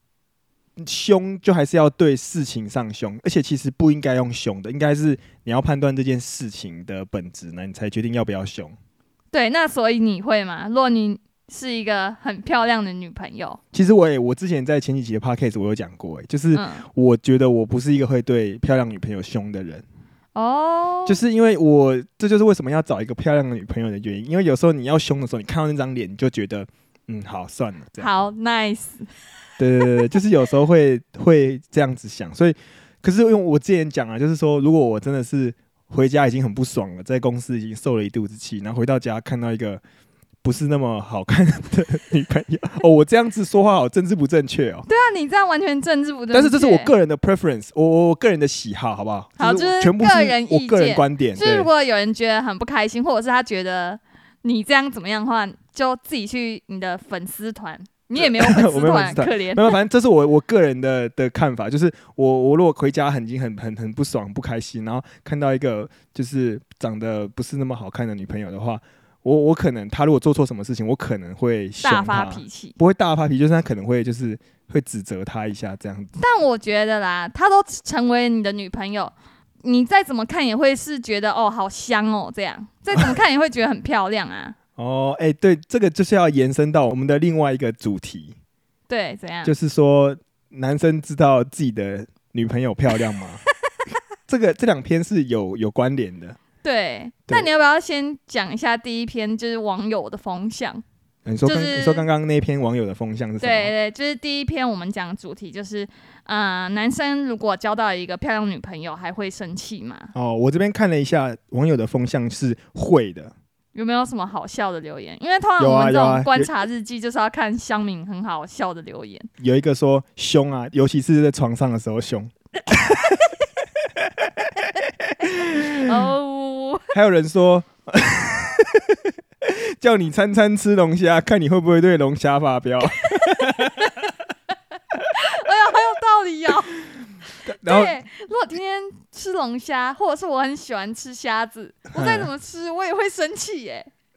凶就还是要对事情上凶，而且其实不应该用凶的，应该是你要判断这件事情的本质呢，你才决定要不要凶。对，那所以你会吗？如果你是一个很漂亮的女朋友。其实我也我之前在前几集的 podcast 我有讲过、欸，就是嗯，我觉得我不是一个会对漂亮女朋友凶的人，哦，就是因为我这就是为什么要找一个漂亮的女朋友的原因，因为有时候你要凶的时候，你看到那张脸你就觉得，嗯，好算了，这样，好 nice，对对对对，就是有时候会 会这样子想，所以可是因为我之前讲啊，就是说如果我真的是回家已经很不爽了，在公司已经受了一肚子气，然后回到家看到一个。不是那么好看的女朋友 哦，我这样子说话好政治不正确哦。对啊，你这样完全政治不正确。但是这是我个人的 preference，我我我个人的喜好，好不好？好我就是全部是个人意我个人见观点，就是对如果有人觉得很不开心，或者是他觉得你这样怎么样的话，就自己去你的粉丝团，你也没有粉我丝没有粉丝团，团可怜没。 有，反正这是我我个人的的看法，就是我我如果回家很已经很很很不爽不开心，然后看到一个就是长得不是那么好看的女朋友的话，我我可能她如果做错什么事情，我可能会凶大发她脾气，不会大发脾气，就是她可能会就是会指责她一下这样 子。但我觉得啦，她都成为你的女朋友，你再怎么看也会是觉得哦，好香哦，这样，再怎么看也会觉得很漂亮啊，哦，哎、对，这个就是要延伸到我们的另外一个主 题，对，怎样？就是说男生知道自己的女朋友漂亮吗？ 这个这两篇是有有关联的。对。对那你要不要先讲一下第一篇，就是网友的风向？呃你说就刚、是你说刚刚那篇网友的风向是什么？对对，就是第一篇我们讲的主题就是，呃，男生如果交到一个漂亮女朋友，还会生气吗？哦，我这边看了一下，网友的风向是会的。有没有什么好笑的留言？因为通常有啊我们这有啊种有观察日记就是要看乡民很好笑的留言。有一个说凶啊，尤其是在床上的时候凶。哦， 还有人说， 叫你餐餐吃龙虾，看你会不会对龙虾发 飙。有道理哦。然后对，如果今天吃龙虾，或者是我很喜欢吃 虾子，我再怎么吃我也会生气耶，